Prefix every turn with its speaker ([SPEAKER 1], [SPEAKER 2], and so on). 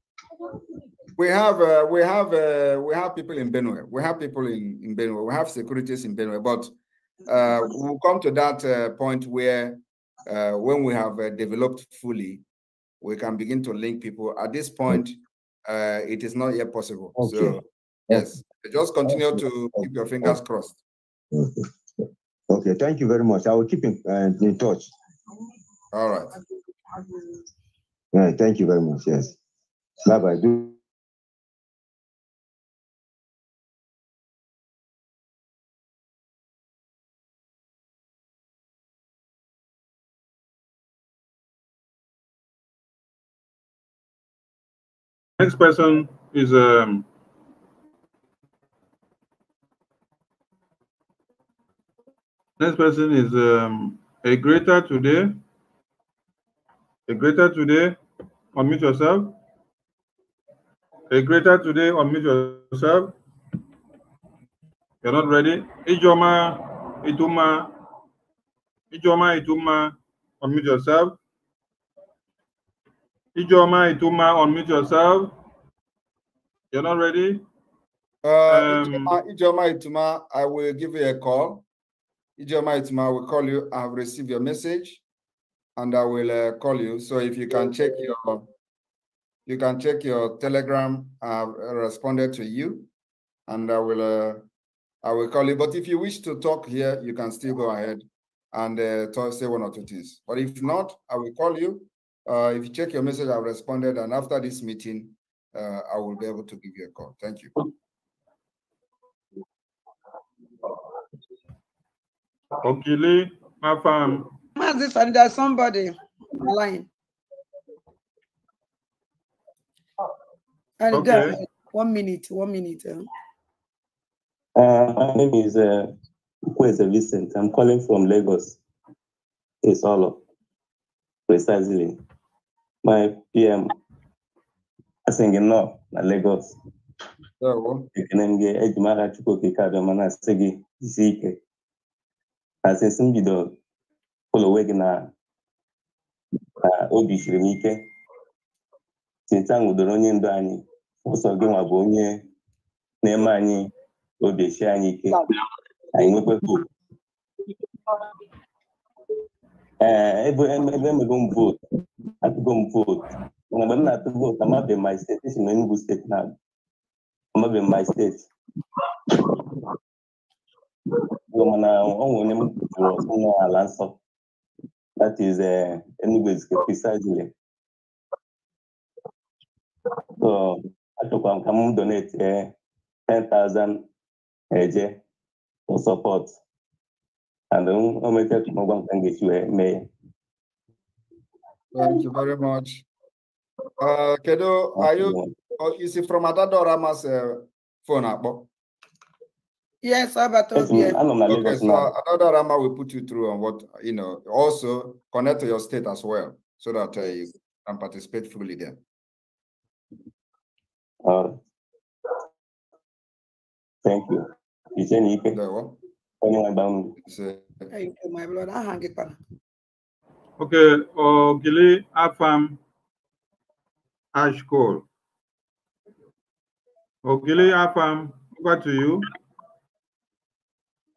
[SPEAKER 1] we have uh, we have uh, we have people in Benue. We have people in, in Benue. We have securities in Benue, but uh, we'll come to that uh, point where uh, when we have uh, developed fully, we can begin to link people. At this point, uh, it is not yet possible.
[SPEAKER 2] Okay.
[SPEAKER 1] So yes, just continue to keep your fingers crossed.
[SPEAKER 2] Okay. Okay, thank you very much. I will keep in, uh, in touch.
[SPEAKER 1] All right.
[SPEAKER 2] Yeah, thank you very much. Yes. Bye bye. Do
[SPEAKER 3] Next person is um, next person is um, a greater today. A greater today. Unmute yourself. A greater today. Unmute yourself. You're not ready. Ijoma, Ituma, Ijoma, Ituma. Unmute yourself. Ijoma, Ituma. Unmute yourself. You're not ready.
[SPEAKER 1] Uh,
[SPEAKER 3] Um,
[SPEAKER 1] Ijoma, Ijoma Ituma, I will give you a call. Ijoma Ituma, I will call you. I have received your message, and I will uh, call you. So if you can check your, you can check your Telegram. I've responded to you, and I will, uh, I will call you. But if you wish to talk here, you can still go ahead and uh, talk, say one or two things. But if not, I will call you. Uh, if you check your message, I've responded, and after this meeting, uh, I will be able to give you a call. Thank you.
[SPEAKER 3] Okili, Mafam.
[SPEAKER 4] Mazi Sani, there's somebody online. And go
[SPEAKER 3] Okay.
[SPEAKER 4] ahead. One minute, one minute. uh.
[SPEAKER 5] Uh, my name is uh, Kweze Vincent. I'm calling from Lagos. It's all up. Precisely. My PM, asịghị nnọọ na Lagos. Ekene m gị, eji m aha Chukwu okike abịa ma na-asị gị isi ike. Na since m bidoro folowe gị na obi siri m ike. Since a nwudoro onye ndu anyị, ụsọ gị nwa bụ onye na-eme anyị obi esi anyị ike anyị nwekwa hope ee ebe ebe emego m vootu atụgo m vootu mana mgbe m na-atụ vootu amabeghị my steeti esi m Enugu steeti na amabeghị my steeti mana ọ nwere onye m jụrụ ọsọ nọ ala nsọ that is uh, Enugu Ezike precisely. So achọkwara m ka m donate eh, 10,000 eje for support. And o mechaa ka m gwa m ka m ga-esi wee mee ya
[SPEAKER 1] Thank you very much. Uh, Kedo, are you, oh, is it from Adadoramas uh, phone akpo?
[SPEAKER 4] Yes, Abato.
[SPEAKER 5] Yes,
[SPEAKER 4] Yes.
[SPEAKER 5] anọ
[SPEAKER 1] Okay, so
[SPEAKER 5] now.
[SPEAKER 1] Adadorama will put you through on what, you know, also connect to your state as well, so that uh, you can participate fully there.
[SPEAKER 5] Uh, thank you. Iche na ike. Onye nwe gba unu.
[SPEAKER 4] Thank you, my brother. Aha gị kwana.
[SPEAKER 3] Okay, Okili, Afam, Ashkol. Okili, Afam, over to you.